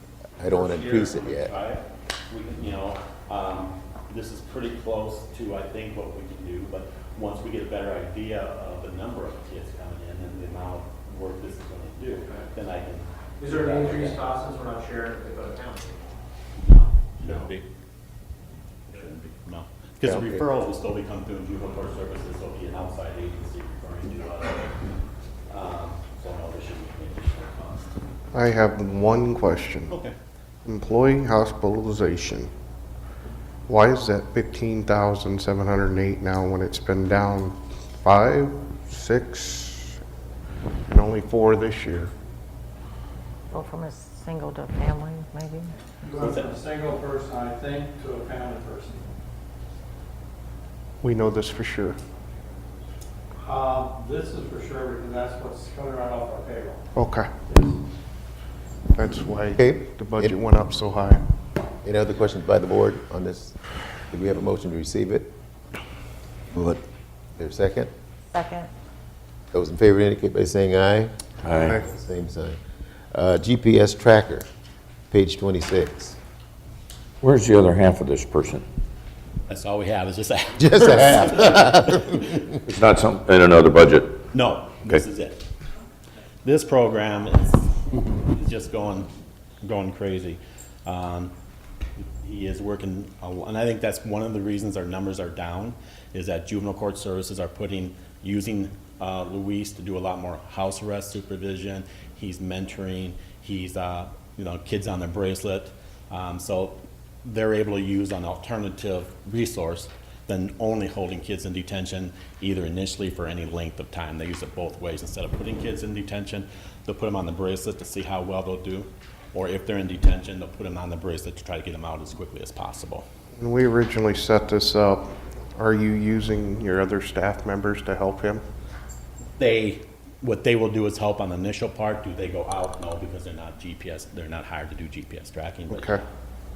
to, I don't want to first increase year, it yet. try it. We can, you know, um, this is pretty close to, I think, what we can do, but once we get a better idea of the number of kids coming in and the amount of work this is gonna do, then I can. Is there an increased cost since we're not sharing with Dakota County? Shouldn't be. Shouldn't be, no. Because the Yeah. referrals will still be come through juvenile court services, so it'll be an outside agency referring to us. Um, So no, there shouldn't be any additional cost. I have one question. Okay. Employee hospitalization. Why is that fifteen thousand seven hundred and eight now when it's been down five, six, and only four this year? go from a single to a family, maybe? You went from a single person, I think, to a family person. We know this for sure. Uh, This is for sure, because that's what's coming right off our payroll. Okay. That's why Okay. the budget went up so high. Any other questions by the board on this? Do we have a motion to receive it? Move it. There's a second? Second, Those in favor indicate by saying aye. Aye. Same sign. Uh, GPS tracker, page 26. Where's the other half of this person? That's all we have, is just that. Just a half. It's not some, in another budget? No, this Okay. is it. This program is is just going, going crazy. Um, He is working, a lo- and I think that's one of the reasons our numbers are down, is that juvenile court services are putting, using uh, Luis to do a lot more house arrest supervision. He's mentoring, he's, uh, you know, kids on the bracelet. Um, So they're able to use an alternative resource than only holding kids in detention, either initially for any length of time. They use it both ways. Instead of putting kids in detention, they'll put them on the bracelet to see how well they'll do. Or if they're in detention, they'll put them on the bracelet to try to get them out as quickly as possible. When we originally set this up, are you using your other staff members to help him? They, what they will do is help on the initial part. Do they go out? No, because they're not GPS, they're not hired to do GPS tracking. but Okay.